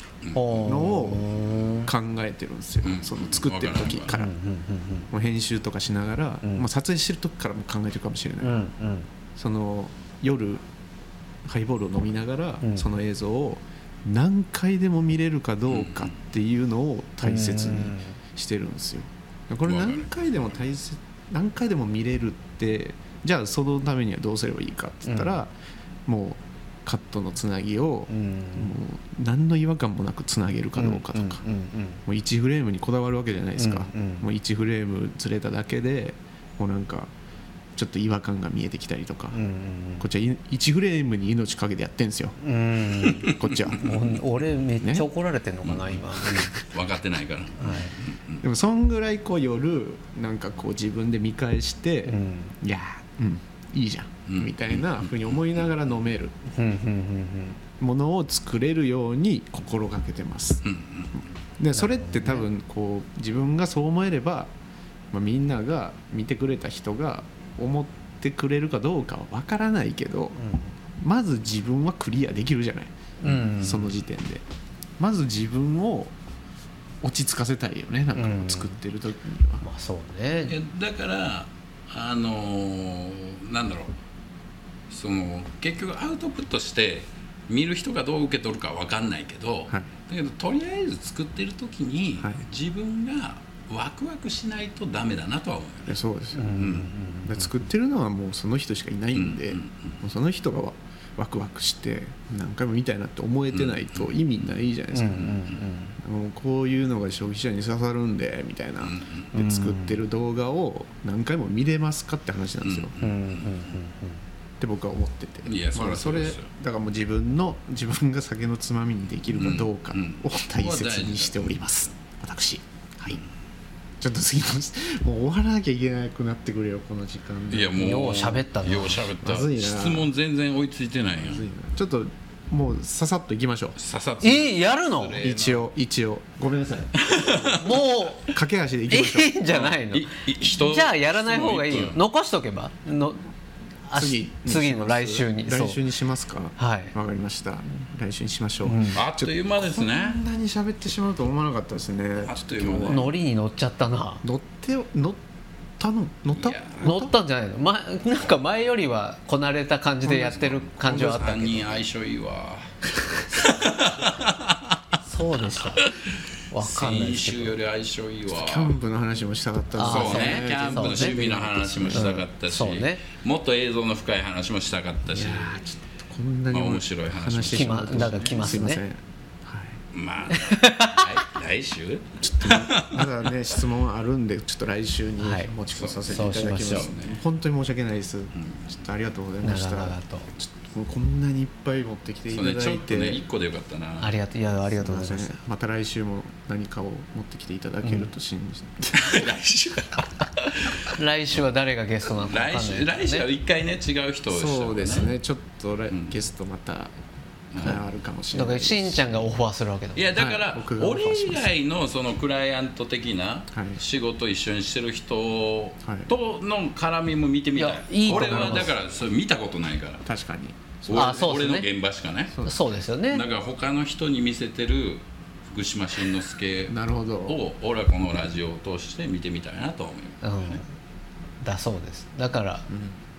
なうんほーのを考えてるんですよ、うんその作ってる時から、うんもう編集とかしながら、うんもう撮影してる時からも考えてるかもしれない、うんうんうんその夜ハイボールを飲みながら、うんその映像を何回でも見れるかどうかっていうのを大切にしてるんですよ、これ何回でも大切何回でも見れるってじゃあそのためにはどうすればいいかって言ったら、もうカットのつなぎをうもんう何の違和感もなくつなげるかどうかとか、うんうんもう1フレームにこだわるわけじゃないですか、うんうんもう1フレームずれただけでもうなんかちょっと違和感が見えてきたりとか、うんうんこっちはい1フレームに命かけてやってん ですようんうんこっちはお俺めっちゃ怒られてんのかな、今、分かってないからうんはいでもそんぐらいこう夜なんかこう自分で見返して、うんいやーうんいいじゃん、うんみたいなふうに思いながら飲めるうんうんうんものを作れるように心がけてますうんでそれって多分こう自分がそう思えれば、まあ、みんなが見てくれた人が思ってくれるかどうかは分からないけどまず自分はクリアできるじゃない、うんうんうんその時点でまず自分を落ち着かせたいよねなんかうん作ってる時には、まあそうねいやだからあのーなんだろうその結局アウトプットして見る人がどう受け取るかわかんないけど、はいだけどとりあえず作ってる時に、はい自分がワクワクしないとダメだなとは思うよいやそうですよ、うんで作ってるのはもうその人しかいないんで、うんうんもうその人がわワクワクして何回も見たいなって思えてないと意味ないじゃないですうんうんか、もうこういうのが消費者に刺さるんでみたいなうでん作ってる動画を何回も見れますかって話なんですよ、うんうんうんうんって僕は思ってていやそりゃまあそそうれでだすよからもう自分の自分が酒のつまみにできるかどうかうんを大切にしております、私はいちょっと過ぎました もう終わらなきゃいけなくなってくれよこの時間うでんいやもうよう喋ったなよう喋ったまずいな質問全然追いついてないやまんずい刺なちょっともうささっといきましょうさっうんいいやるのもえー一応一応ごめんなさいう駆け足でいきま しょういいんじゃないのいい人じゃあやらない方がいいよ質問一分残しとけばの明日次次の来週にそう来週にしますかはいわかりました来週にしましょう、んあっという間ですねこんなに喋ってしまうと思わなかったですねあっという間だノリに乗っちゃったな乗って乗ったの乗ったいや乗ったんじゃないの、ま、なんか前よりはこなれた感じでやってる感じはあった3け人相性いいわどそうでしたわかんない先ですけ週どより相性いいわキャンプの話もしたかったんあでそすようねそうねキャンプの守備の話もしたかったし、うんそうねもっと映像の深い話もしたかったしこんなにまあ面白い話話してしまうと来まだから来ますねいせんはいま あ来来週まだ ね質問あるんでちょっと来週にはい持ち越させていただきます,、そうしましょうね本当に申し訳ないです、ちょっとありがとうございました長々とちょっとこんなにいっぱい持ってきていたそうだねいちょってとね一個でよかったなありがとういやありがとうございますすいませんまた来週も何かを持ってきていただけると信じて、来週来週は誰がゲストなのか分来かんない週来週は一回ね違う人をしたそうですねちょっと来、んゲストまたあるかもしれだなかいらですしんちゃんがオファーするわけだもいんやだから、はい僕がオファ俺ーし以ます外のそのクライアント的なはい仕事を一緒にしてる人との絡みも見てみたい,、いやいいと思俺いますはだからそれ見たことないから確かに俺あそうですね俺の現場しかねそうですよだねから他の人に見せてる福島新之助なるほどを俺はこのラジオを通して見てみたいなと思ううんだそうですだから、